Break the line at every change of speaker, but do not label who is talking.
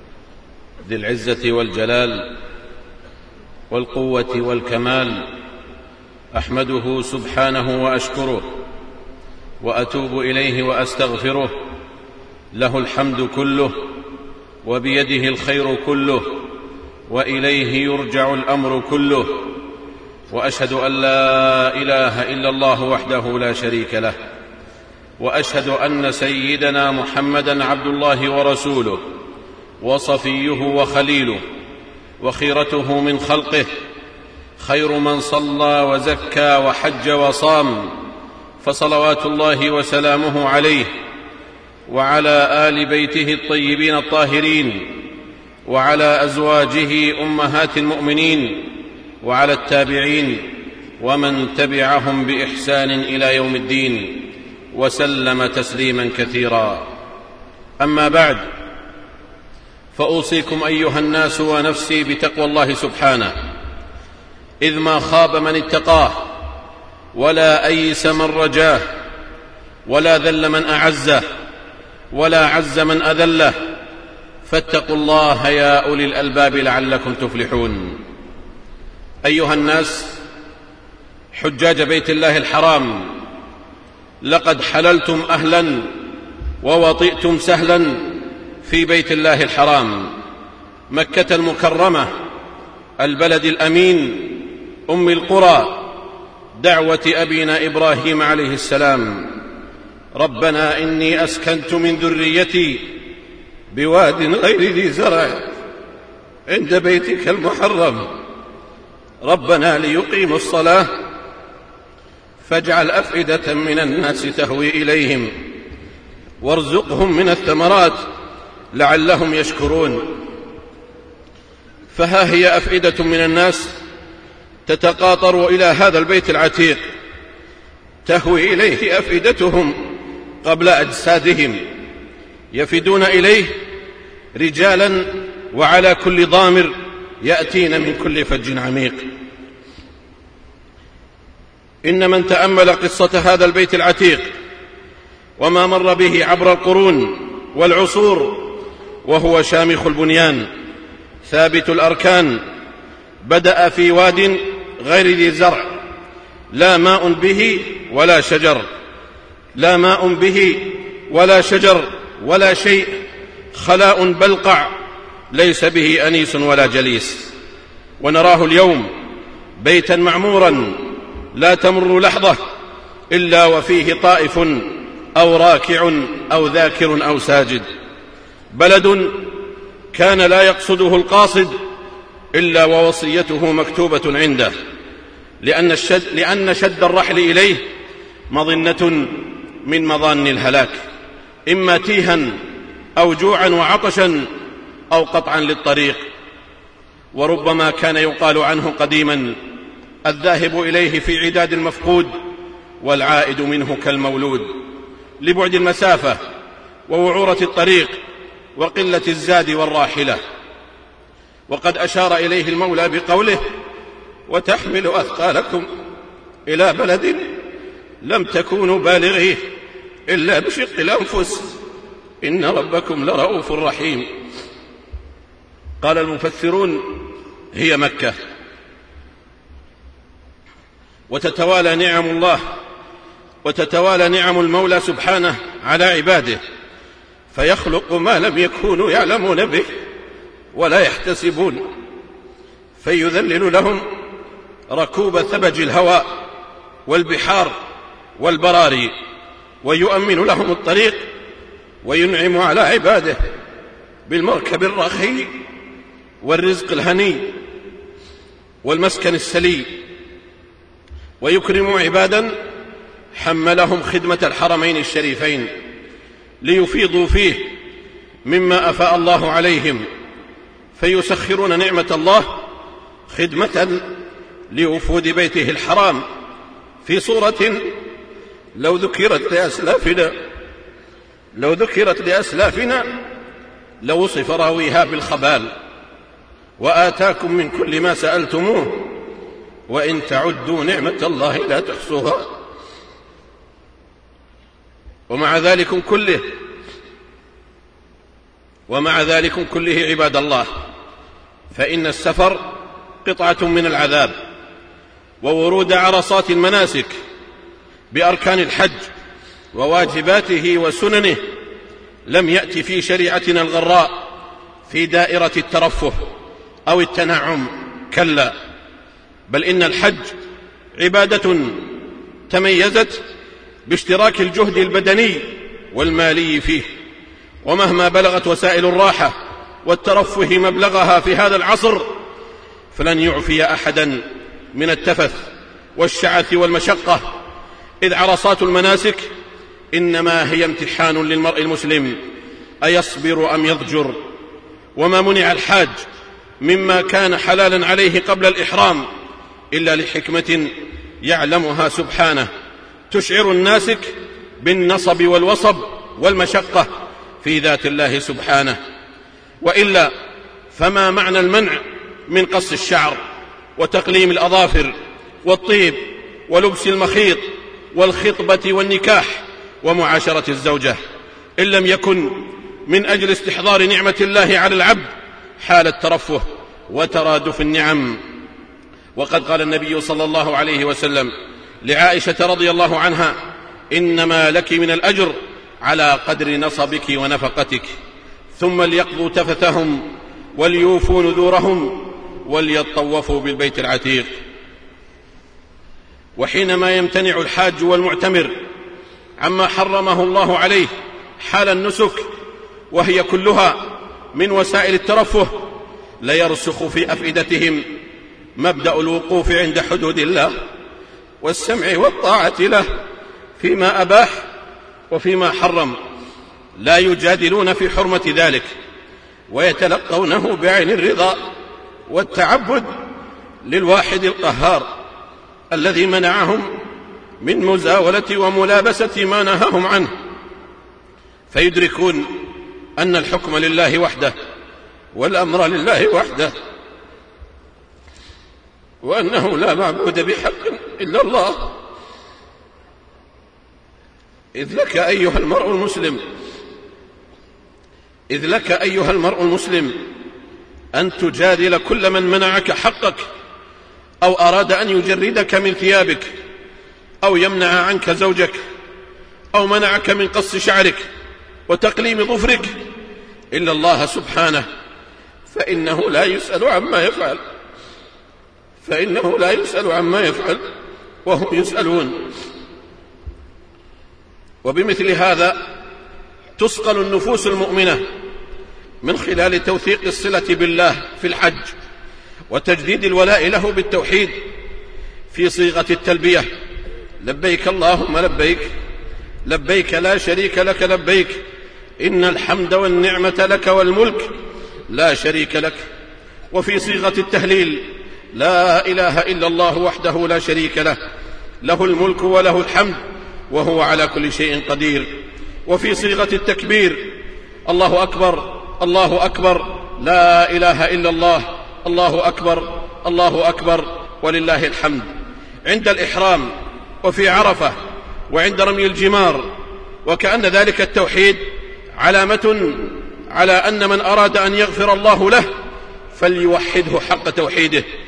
ذي العزة والجلال والقوة والكمال أحمده سبحانه وأشكره وأتوب إليه وأستغفره له الحمد كله وبيده الخير كله وإليه يرجع الأمر كله وأشهد أن لا إله إلا الله وحده لا شريك له وأشهد أن سيدنا محمدا عبد الله ورسوله وصفيه وخليله وخيرته من خلقه خير من صلى وزكى وحج وصام فصلوات الله وسلامه عليه وعلى آل بيته الطيبين الطاهرين وعلى أزواجه أمهات المؤمنين وعلى التابعين ومن تبعهم بإحسان إلى يوم الدين. وسلم تسليما كثيرا. أما بعد فأوصيكم أيها الناس ونفسي بتقوى الله سبحانه. إذ ما خاب من اتقاه ولا أيس من رجاه ولا ذل من أعزه ولا عز من أذله. فاتقوا الله يا أولي الألباب لعلكم تفلحون. أيها الناس حجاج بيت الله الحرام لقد حللتم أهلا ووطئتم سهلا في بيت الله الحرام مكة المكرمة البلد الأمين أم القرى دعوة أبينا إبراهيم عليه السلام. ربنا إني أسكنت من ذريتي بواد غير ذي زرع عند بيتك المحرم. ربنا ليقيموا الصلاة فاجعل أفئدة من الناس تهوي إليهم وارزقهم من الثمرات لعلهم يشكرون. فها هي أفئدة من الناس تتقاطر إلى هذا البيت العتيق. تهوي إليه أفئدتهم قبل أجسادهم. يفدون إليه رجالا وعلى كل ضامر يأتين من كل فج عميق. إن من تأمل قصة هذا البيت العتيق وما مر به عبر القرون والعصور وهو شامخ البنيان ثابت الأركان بدأ في واد غير ذي زرع لا ماء به ولا شجر لا ماء به ولا شجر ولا شيء خلاء بلقع ليس به أنيس ولا جليس. ونراه اليوم بيتا معمورا لا تمر لحظة إلا وفيه طائف أو راكع أو ذاكر أو ساجد. بلد كان لا يقصده القاصد إلا ووصيته مكتوبة عنده. لأن الشد, لأن شد الرحل إليه مظنة من مظان الهلاك. إما تيها أو جوعا وعطشا أو قطعا للطريق. وربما كان يقال عنه قديما الذاهب إليه في عداد المفقود والعائد منه كالمولود. لبعد المسافة ووعورة الطريق وقلة الزاد والراحلة. وقد أشار إليه المولى بقوله وتحمل أثقالكم إلى بلد لم تكونوا بالغيه إلا بشق الأنفس. إن ربكم لرؤوف رحيم. قال المفسرون هي مكة. وتتوالى نعم الله وتتوالى نعم المولى سبحانه على عباده فيخلق ما لم يكونوا يعلمون به ولا يحتسبون فيذلل لهم ركوب ثبج الهواء والبحار والبراري ويؤمن لهم الطريق وينعم على عباده بالمركب الرخي والرزق الهني والمسكن السلي ويكرم عبادا حملهم خدمة الحرمين الشريفين ليفيضوا فيه مما أفاء الله عليهم. فيسخرون نعمة الله خدمة لوفود بيته الحرام. في صورة لو ذكرت لأسلافنا لو ذكرت لأسلافنا لوصف راويها بالخبال. وآتاكم من كل ما سألتموه. وإن تعدوا نعمة الله لا تحصوها. ومع ذلك كله ومع ذلك كله عباد الله فإن السفر قطعة من العذاب وورود عرصات المناسك بأركان الحج وواجباته وسننه لم يأت في شريعتنا الغراء في دائرة الترفه أو التنعم كلا. بل إن الحج عبادة تميزت باشتراك الجهد البدني والمالي فيه. ومهما بلغت وسائل الراحة والترفه مبلغها في هذا العصر فلن يعفي أحدا من التفث والشعث والمشقة. إذ عرصات المناسك إنما هي امتحان للمرء المسلم أيصبر أم يضجر؟ وما منع الحاج مما كان حلالا عليه قبل الإحرام إلا لحكمة يعلمها سبحانه. تشعر الناسك بالنصب والوصب والمشقة في ذات الله سبحانه. وإلا فما معنى المنع من قص الشعر وتقليم الأظافر والطيب ولبس المخيط والخطبة والنكاح ومعاشرة الزوجة إن لم يكن من أجل استحضار نعمة الله على العبد حال الترفه وترادف النعم. وقد قال النبي صلى الله عليه وسلم لعائشة رضي الله عنها إنما لك من الأجر على قدر نصبك ونفقتك ثم ليقضوا تفثهم وليوفوا نذورهم وليطوفوا بالبيت العتيق. وحينما يمتنع الحاج والمعتمر عما حرمه الله عليه حال النسك وهي كلها من وسائل الترفه ليرسخ في أفئدتهم مبدأ الوقوف عند حدود الله والسمع والطاعة له فيما أباح وفيما حرم. لا يجادلون في حرمة ذلك ويتلقونه بعين الرضا والتعبد للواحد القهار الذي منعهم من مزاولة وملابسة ما نهاهم عنه. فيدركون أن الحكم لله وحده والأمر لله وحده وأنه لا معبود بحق إلا الله. إذ لك أيها المرء المسلم إذ لك أيها المرء المسلم أن تجادل كل من منعك حقك أو أراد أن يجردك من ثيابك أو يمنع عنك زوجك أو منعك من قص شعرك وتقليم ظفرك إلا الله سبحانه فإنه لا يسأل عما يفعل. فإنه لا يسأل عما يفعل وهم يسألون. وبمثل هذا تصقل النفوس المؤمنة من خلال توثيق الصلة بالله في الحج وتجديد الولاء له بالتوحيد في صيغة التلبية. لبيك اللهم لبيك لبيك لا شريك لك لبيك إن الحمد والنعمة لك والملك لا شريك لك. وفي صيغة التهليل لا إله إلا الله وحده لا شريك له. له الملك وله الحمد وهو على كل شيء قدير. وفي صيغة التكبير الله أكبر الله أكبر لا إله إلا الله الله أكبر الله أكبر ولله الحمد. عند الإحرام وفي عرفة وعند رمي الجمار وكأن ذلك التوحيد علامة على أن من أراد أن يغفر الله له فليوحده حق توحيده.